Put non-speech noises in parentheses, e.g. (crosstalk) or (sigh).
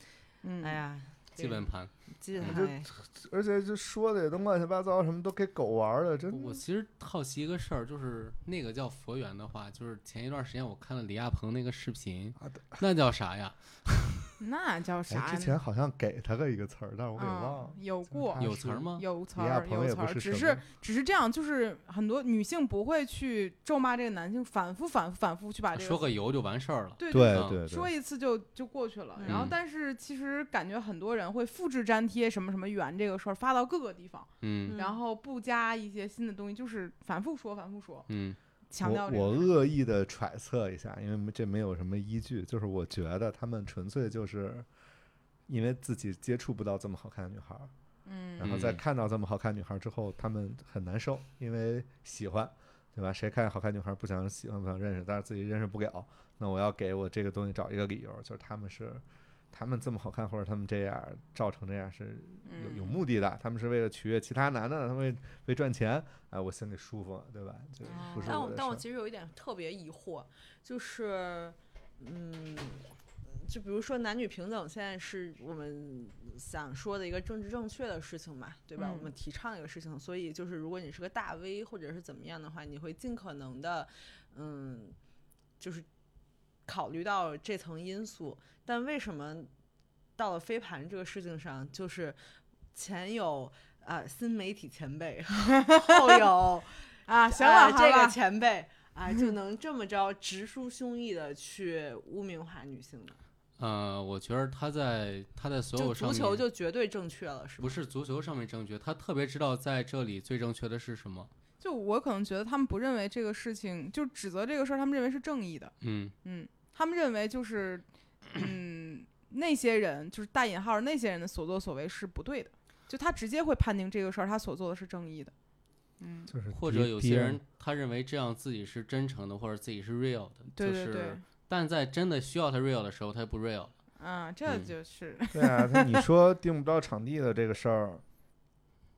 嗯，哎，呀，基本盘。基本我就哎而且这说的也都乱七八糟，什么都给狗玩了，真嗯我我其实好奇一个事儿，就是那个叫佛缘的话，就是前一段时间我看了李亚鹏那个视频啊对，那叫啥呀？那叫哎，啥之呢？前好像给他个一个词儿，但是我给忘啊了，，有过他有是词儿吗？有词李亚儿鹏有也词不儿，是只什是么只是这样，就是很多女性不会去咒骂这个男性，反复反复反复去把这说个个油就完事儿了。对对啊对嗯说对，一次就就过去了。然后嗯，但是其实感觉很多人会复制粘贴什么什么圆这个事儿发到各个地方，嗯然后不加一些新的东西，就是反复说反复说，嗯强调这我我个事儿。恶意的揣测一下，因为没这没有什么依据，就是我觉得他们纯粹就是因为自己接触不到这么好看的女孩儿，嗯然后在嗯看到这么好看女孩儿之后，他们很难受，因为喜欢，对吧？谁看好看女孩儿不想喜欢不想认识，但是自己认识不了，那我要给我这个东西找一个理由，就是他们是。他们这么好看，或者他们这样照成这样是有有嗯目的的，他们是为了取悦其他男的，他们为为赚钱，哎，我心里舒服，对吧？就不是但我我的但我事儿。其实有一点特别疑惑，就是，嗯，就比如说男女平等，现在是我们想说的一个政治正确的事情嘛，对吧？我嗯们提倡一个事情，所以就是如果你是个大 V 或者是怎么样的话，你会尽可能的，嗯，就是考虑到这层因素。但为什么到了飞盘这个事情上，就是前有啊、新媒体前辈， (laughs) 后有。啊，行了，啊，好这个了嗯前辈啊，就能这么着直抒胸臆的去污名化女性的，呃，我觉得他在他在所就有上足面球就绝对正确了，是吗？不是足球上面正确，他特别知道在这里最正确的是什么。就我可能觉得他们不认为这个事情，就指责这个事儿，他们认为是正义的。嗯嗯，他们认为就是，嗯，那些人就是大引号儿那些人的所作所为是不对的，就他直接会判定这个事儿他所做的是正义的。嗯，就是或低者有低些人人他认为这样自己是真诚的，或者自己是 real 的，对就对对，是但在真的需要他 real 的时候，他不 real。啊，这嗯就是， (laughs) (laughs) 对啊，他你说订不到场地的这个事儿，